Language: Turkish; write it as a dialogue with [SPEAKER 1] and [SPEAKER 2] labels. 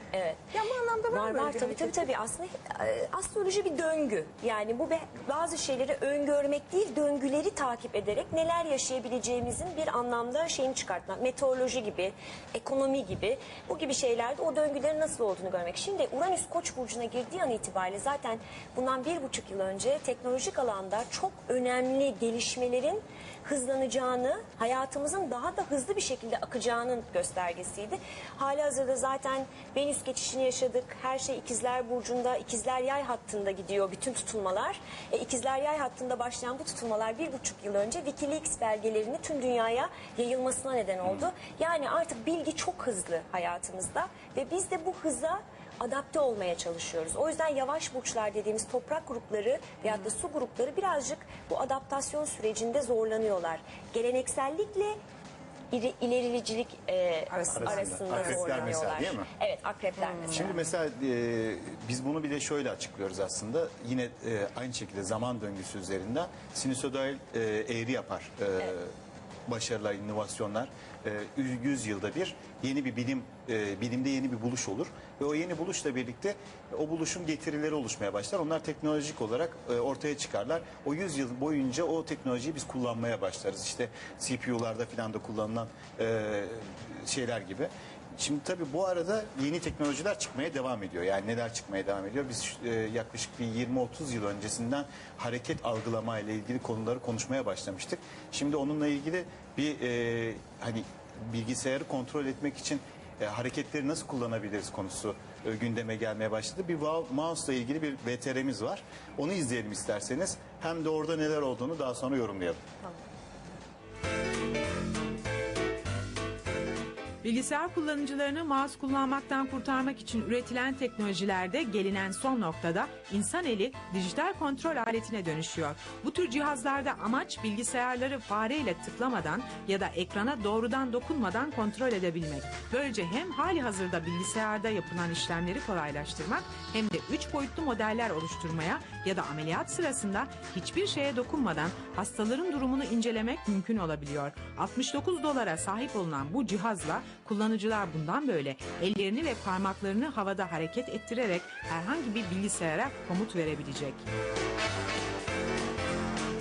[SPEAKER 1] Evet.
[SPEAKER 2] Ya bu anlamda var,
[SPEAKER 1] Var
[SPEAKER 2] mı?
[SPEAKER 1] var tabii tabii tabii aslında e, astroloji bir döngü. Yani bu be- bazı şeyleri öngörmek değil döngüleri takip ederek neler yaşayabileceğimizin bir anlamda şeyini çıkartmak. Meteoroloji gibi, ekonomi gibi bu gibi şeylerde o döngülerin nasıl olduğunu görmek. Şimdi Uranüs Koç burcuna girdiği an itibariyle zaten bundan bir buçuk yıl önce teknolojik alanda çok önemli gelişmelerin hızlanacağını, hayatımızın daha da hızlı bir şekilde akacağının göstergesiydi. Hali hazırda zaten Venüs geçişini yaşadık. Her şey ikizler burcunda, ikizler yay hattında gidiyor bütün tutulmalar. E, ikizler yay hattında başlayan bu tutulmalar bir buçuk yıl önce Wikileaks belgelerini tüm dünyaya yayılmasına neden oldu. Yani artık bilgi çok hızlı hayatımızda ve biz de bu hıza adapte olmaya çalışıyoruz. O yüzden yavaş burçlar dediğimiz toprak grupları veyahut da su grupları birazcık bu adaptasyon sürecinde zorlanıyorlar. Geleneksellikle iri- ilericilik e,
[SPEAKER 2] Arasında.
[SPEAKER 1] arasında,
[SPEAKER 3] Akrepler
[SPEAKER 1] zorlanıyorlar.
[SPEAKER 3] mesela, değil mi?
[SPEAKER 1] Evet akrepler mesela.
[SPEAKER 3] Şimdi mesela e, biz bunu bir de şöyle açıklıyoruz aslında. Yine e, aynı şekilde zaman döngüsü üzerinden sinüsoidal e, eğri yapar. E, Başarılar, inovasyonlar. E, 100 yılda bir yeni bir bilim, e, bilimde yeni bir buluş olur. Ve o yeni buluşla birlikte o buluşun getirileri oluşmaya başlar. Onlar teknolojik olarak e, ortaya çıkarlar. O 100 yıl boyunca o teknolojiyi biz kullanmaya başlarız. İşte CPU'larda falan da kullanılan e, şeyler gibi. Şimdi tabii bu arada yeni teknolojiler çıkmaya devam ediyor. Yani neler çıkmaya devam ediyor? Biz e, yaklaşık bir 20-30 yıl öncesinden hareket algılama ile ilgili konuları konuşmaya başlamıştık. Şimdi onunla ilgili bir e, hani bilgisayarı kontrol etmek için e, hareketleri nasıl kullanabiliriz konusu e, gündeme gelmeye başladı. Bir mouse ile ilgili bir VTR'miz var. Onu izleyelim isterseniz. Hem de orada neler olduğunu daha sonra yorumlayalım.
[SPEAKER 4] Bilgisayar kullanıcılarını mouse kullanmaktan kurtarmak için üretilen teknolojilerde gelinen son noktada insan eli dijital kontrol aletine dönüşüyor. Bu tür cihazlarda amaç bilgisayarları fareyle tıklamadan ya da ekrana doğrudan dokunmadan kontrol edebilmek. Böylece hem hali hazırda bilgisayarda yapılan işlemleri kolaylaştırmak hem de 3 boyutlu modeller oluşturmaya ya da ameliyat sırasında hiçbir şeye dokunmadan hastaların durumunu incelemek mümkün olabiliyor. 69 dolara sahip olunan bu cihazla kullanıcılar bundan böyle ellerini ve parmaklarını havada hareket ettirerek herhangi bir bilgisayara komut verebilecek.